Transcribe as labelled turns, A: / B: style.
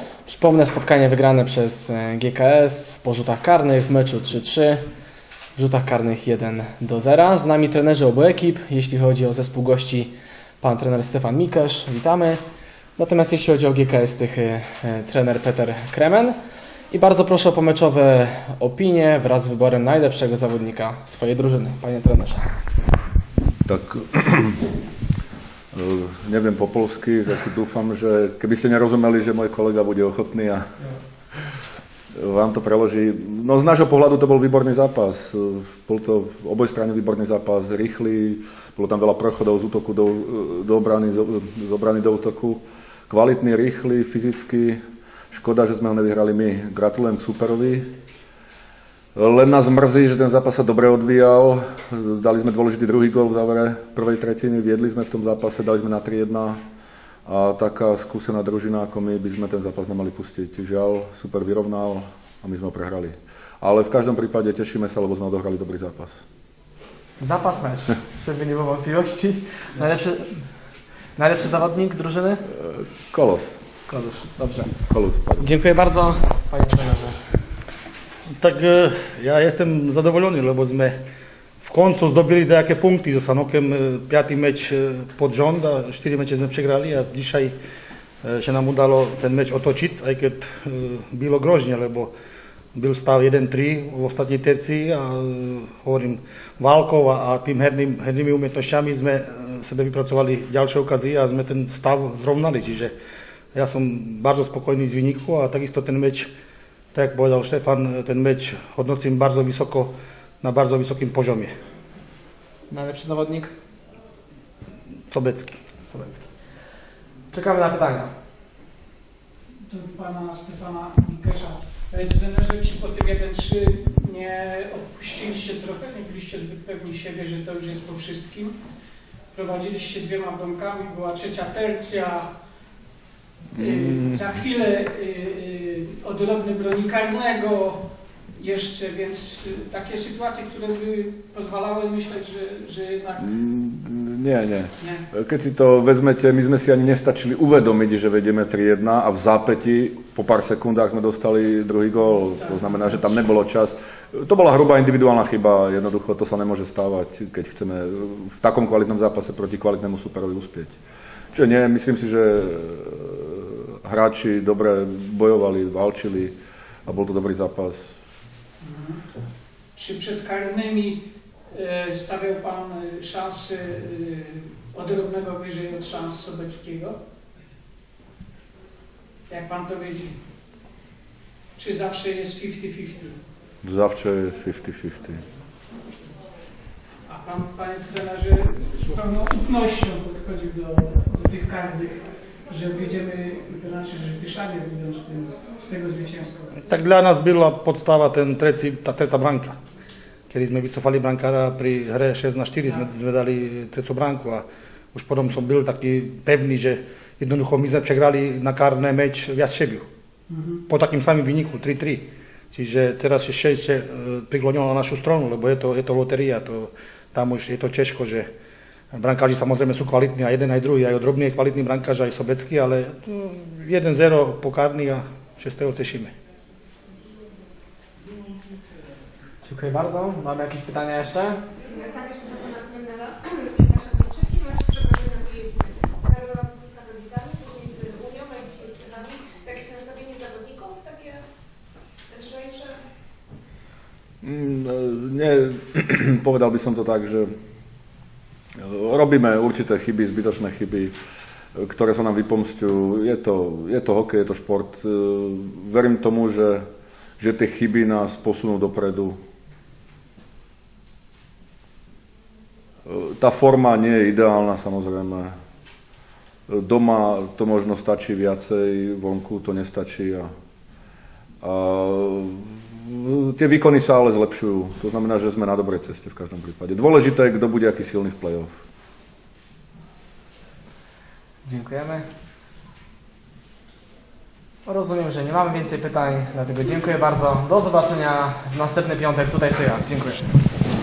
A: Przypomnę spotkanie wygrane przez e, GKS po rzutach karnych w meczu 3-3, w rzutach karnych 1 do 0. Z nami trenerzy obu ekip. Jeśli chodzi o zespół gości, pan trener Stefan Mikesz, witamy. Natomiast jeśli chodzi o GKS Tychy, e, trener Peter Kremen. I bardzo proszę o pomeczowe opinie wraz z wyborem najlepszego zawodnika swojej drużyny. Panie trenerze.
B: Tak eh, neviem po polsky, tak dúfam, že keby ste nerozumeli, že môj kolega bude ochotný a vám to preloží. No z nášho pohľadu to bol výborný zápas. Bol to obojstranne výborný zápas, rýchly, bolo tam veľa prechodov z útoku do, do obrany, z obrany do útoku. Kvalitný, rýchly, fyzicky. Škoda, že sme ho nevyhrali my. Gratulujem k superovi. Len nás mrzí, že ten zápas sa dobre odvíjal. Dali sme dôležitý druhý gol v závere prvej tretiny, viedli sme v tom zápase, dali sme na 3-1 a taká skúsená družina ako my by sme ten zápas nemali pustiť. Žiaľ, super vyrovnal a my sme ho prehrali. Ale v každom prípade tešíme sa, lebo sme odohrali dobrý zápas.
A: Zapas mecz, żeby nie było wątpliwości. Najlepszy, najlepszy zawodnik drużyny?
B: Kolos.
A: Kodusz, dobrze.
B: Kolus.
A: Dziękuję bardzo, panie trenerze.
C: Tak e, ja jestem zadowolony, lebo sme v koncu zdobili nejaké punkty so Sanokem, e, piatý meč e, pod rząd a štyri meče sme pregrali a dzisiaj že nám udalo ten meč otočiť, aj keď e, bylo grožne, lebo byl stav 1-3 v ostatnej terci a hovorím, válkou a, a tým herným, hernými umietnosťami sme sebe vypracovali ďalšie okazy a sme ten stav zrovnali, čiže ja som bardzo spokojný z výniku a takisto ten meč tak jak povedal Štefan, ten meč hodnocím bardzo vysoko, na bardzo vysokim poziomie.
A: Najlepszy zawodnik?
C: Sobecký.
A: Sobecki. Czekamy na pytania.
D: do pana Stefana Mikesza. Trenerze, czy po tym 1-3 nie odpuściliście trochę, nie byliście zbyt pewni siebie, że to już jest po wszystkim? Prowadziliście dwiema bramkami, była trzecia tercja,
B: Mm.
D: y, za chwilę y, y, odrobny broni karnego jeszcze, więc takie sytuacje, które by pozwalały myśleć, że, że jednak
B: Mm, Nie, nie. Keď si to vezmete, my sme si ani nestačili uvedomiť, že vedieme 3-1 a v zápäti po pár sekundách sme dostali druhý gól. To znamená, že tam nebolo čas. To bola hrubá individuálna chyba, jednoducho to sa nemôže stávať, keď chceme v takom kvalitnom zápase proti kvalitnému superovi uspieť. Čiže nie, myslím si, že hráči dobre bojovali, válčili a bol to dobrý zápas.
D: Czy przed karnymi e, stawiał Pan e, szansy e, odrobnego wyżej od szans Sobeckiego? Jak Pan to widzi? Czy zawsze jest 50-50?
B: Zawsze jest 50-50.
D: A Pan, Panie trenerze, z pełną ufnością podchodził do, do tych karnych, że wyjdziemy, to znaczy, że Tyszanie wyjdą z, tym, z tego zwycięstwa.
C: Tak dla nás byla podstava ten treci, tá treca branka. Kedy sme vycofali brankára pri hre 6 na 4, sme, sme dali trecu branku a už potom som byl taký pevný, že jednoducho my sme pregrali na kárne meč viac šebiu.
D: Mhm.
C: Po takým samým výniku 3-3. Čiže teraz je šťastie e, priklonilo na našu stranu, lebo je to, je to loteria, to, tam už je to ťažko, že brankáži samozrejme sú kvalitní a jeden aj druhý, aj odrobný je kvalitný brankáž, aj sobecký, ale tu 1-0 po kárny a 6. cieszymy.
A: Dziękuję bardzo. Mamy jakieś pytania jeszcze?
E: Tak, jeszcze do pana trenera. Przepraszam, trzeci mecz przeprowadzony na wyjeździe. Starowała wysypka do Witami, później z Unią, a dzisiaj przed nami. Jakieś nastawienie zawodników, takie lżejsze?
B: Mm, Nie, povedal by som to tak, že e, robíme určité chyby, zbytočné chyby, ktoré sa nám vypomstujú. Je to, je to hokej, je to šport. E, Verím tomu, že, že tie chyby nás posunú dopredu. E, Tá forma nie je ideálna, samozrejme. Doma to možno stačí viacej, vonku to nestačí a, a tie výkony sa ale zlepšujú. To znamená, že sme na dobrej ceste v každom prípade. Dôležité je, kto bude aký silný v play-off.
A: Dziękujemy. Rozumiem, że nie mamy więcej pytań, dlatego dziękuję bardzo. Do zobaczenia w następny piątek tutaj w Tyjach. Dziękuję.